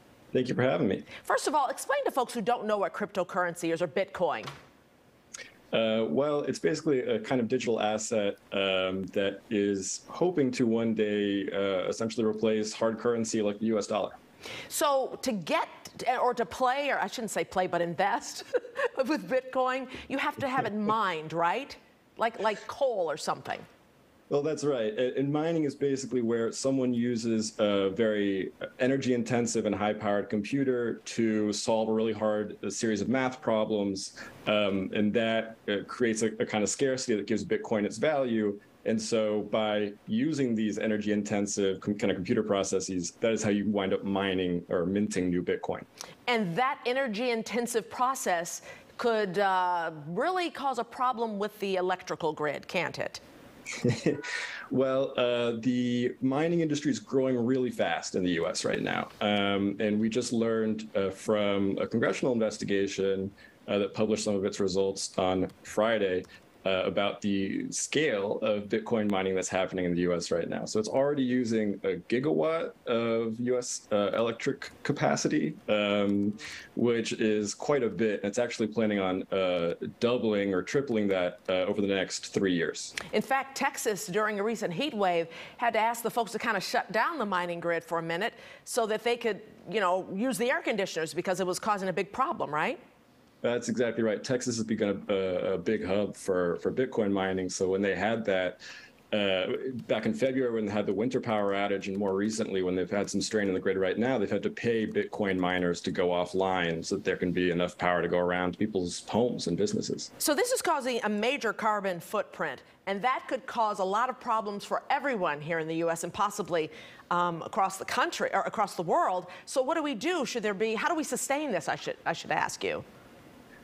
Thank you for having me. First of all, explain to folks who don't know what cryptocurrency is or Bitcoin. Uh, well, it's basically a kind of digital asset um, that is hoping to one day uh, essentially replace hard currency like the US dollar. So to get or to play, or I shouldn't say play, but invest with Bitcoin, you have to have it mined, right? Like like coal or something. Well, that's right. And mining is basically where someone uses a very energy intensive and high powered computer to solve a really hard series of math problems. Um, and that uh, creates a, a kind of scarcity that gives Bitcoin its value. And so by using these energy intensive kind of computer processes, that is how you wind up mining or minting new Bitcoin. And that energy intensive process could uh, really cause a problem with the electrical grid, can't it? well, uh, the mining industry is growing really fast in the US right now. Um, and we just learned uh, from a congressional investigation uh, that published some of its results on Friday uh, about the scale of Bitcoin mining that's happening in the US right now. So it's already using a gigawatt of US uh, electric capacity, um, which is quite a bit. It's actually planning on uh, doubling or tripling that uh, over the next three years. In fact, Texas, during a recent heat wave, had to ask the folks to kind of shut down the mining grid for a minute so that they could, you know, use the air conditioners because it was causing a big problem, right? That's exactly right. Texas has become a, a, big hub for, for Bitcoin mining. So when they had that uh, back in February, when they had the winter power outage, and more recently, when they've had some strain in the grid right now, they've had to pay Bitcoin miners to go offline so that there can be enough power to go around people's homes and businesses. So this is causing a major carbon footprint, and that could cause a lot of problems for everyone here in the U.S. and possibly um, across the country or across the world. So what do we do? Should there be? How do we sustain this? I should I should ask you.